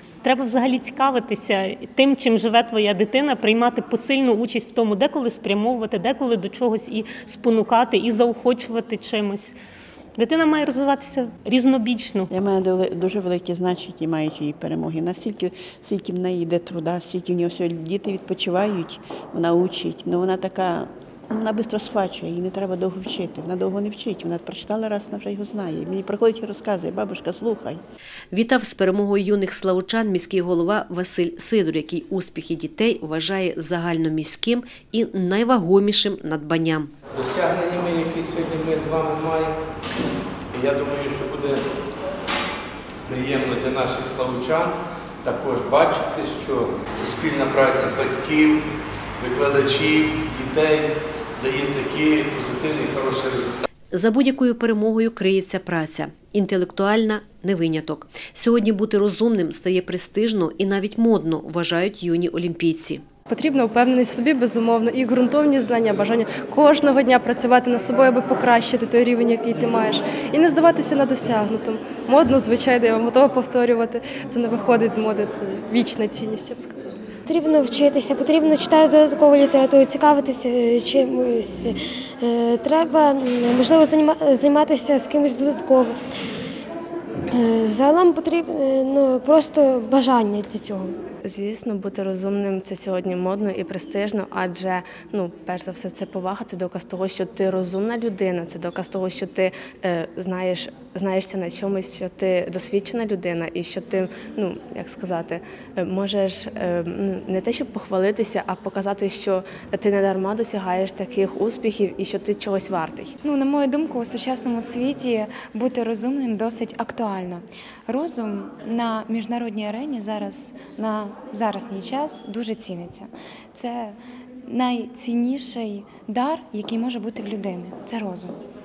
Треба взагалі цікавитися тим, чим живе твоя дитина, приймати посильну участь в тому, деколи спрямовувати, деколи до чогось і спонукати, і заохочувати чимось. Дитина має розвиватися різнобічно. Мене доли- дуже велике значення мають її перемоги. Настільки, скільки в неї йде труда, стільки в нього сьогодні діти відпочивають, вона учить. Ну вона така, вона швидко схвачує, їй не треба довго вчити. Вона довго не вчить. Вона прочитала раз, вона вже його знає. Мені приходить і розказує, бабушка, слухай. Вітав з перемогою юних славучан міський голова Василь Сидор, який успіхи дітей вважає загальноміським і найвагомішим надбанням. досягненнями, які сьогодні ми з вами маємо. Я думаю, що буде приємно для наших славучан також бачити, що це спільна праця батьків, викладачів, дітей дає такий позитивний, хороший результат. За будь-якою перемогою криється праця. Інтелектуальна не виняток. Сьогодні бути розумним стає престижно і навіть модно, вважають юні олімпійці. Потрібна впевненість в собі, безумовно, і ґрунтовні знання, бажання кожного дня працювати над собою, аби покращити той рівень, який ти маєш, і не здаватися на досягнутому. Модно, звичайно, я вам готова повторювати. Це не виходить з моди, це вічна цінність, я б сказала. Потрібно вчитися, потрібно читати додаткову літературу, цікавитися е, чимось. Е, Треба, можливо, займа- займатися з кимось додатково. Е, Загалом потрібно ну, просто бажання для цього. Звісно, бути розумним це сьогодні модно і престижно, адже ну, перш за все, це повага, це доказ того, що ти розумна людина, це доказ того, що ти е, знаєш, знаєшся на чомусь, що ти досвідчена людина, і що ти, ну як сказати, е, можеш е, ну, не те, щоб похвалитися, а показати, що ти не дарма досягаєш таких успіхів і що ти чогось вартий. Ну, на мою думку, у сучасному світі бути розумним досить актуально. Розум на міжнародній арені зараз на заразній час дуже ціниться. Це найцінніший дар, який може бути в людини. Це розум.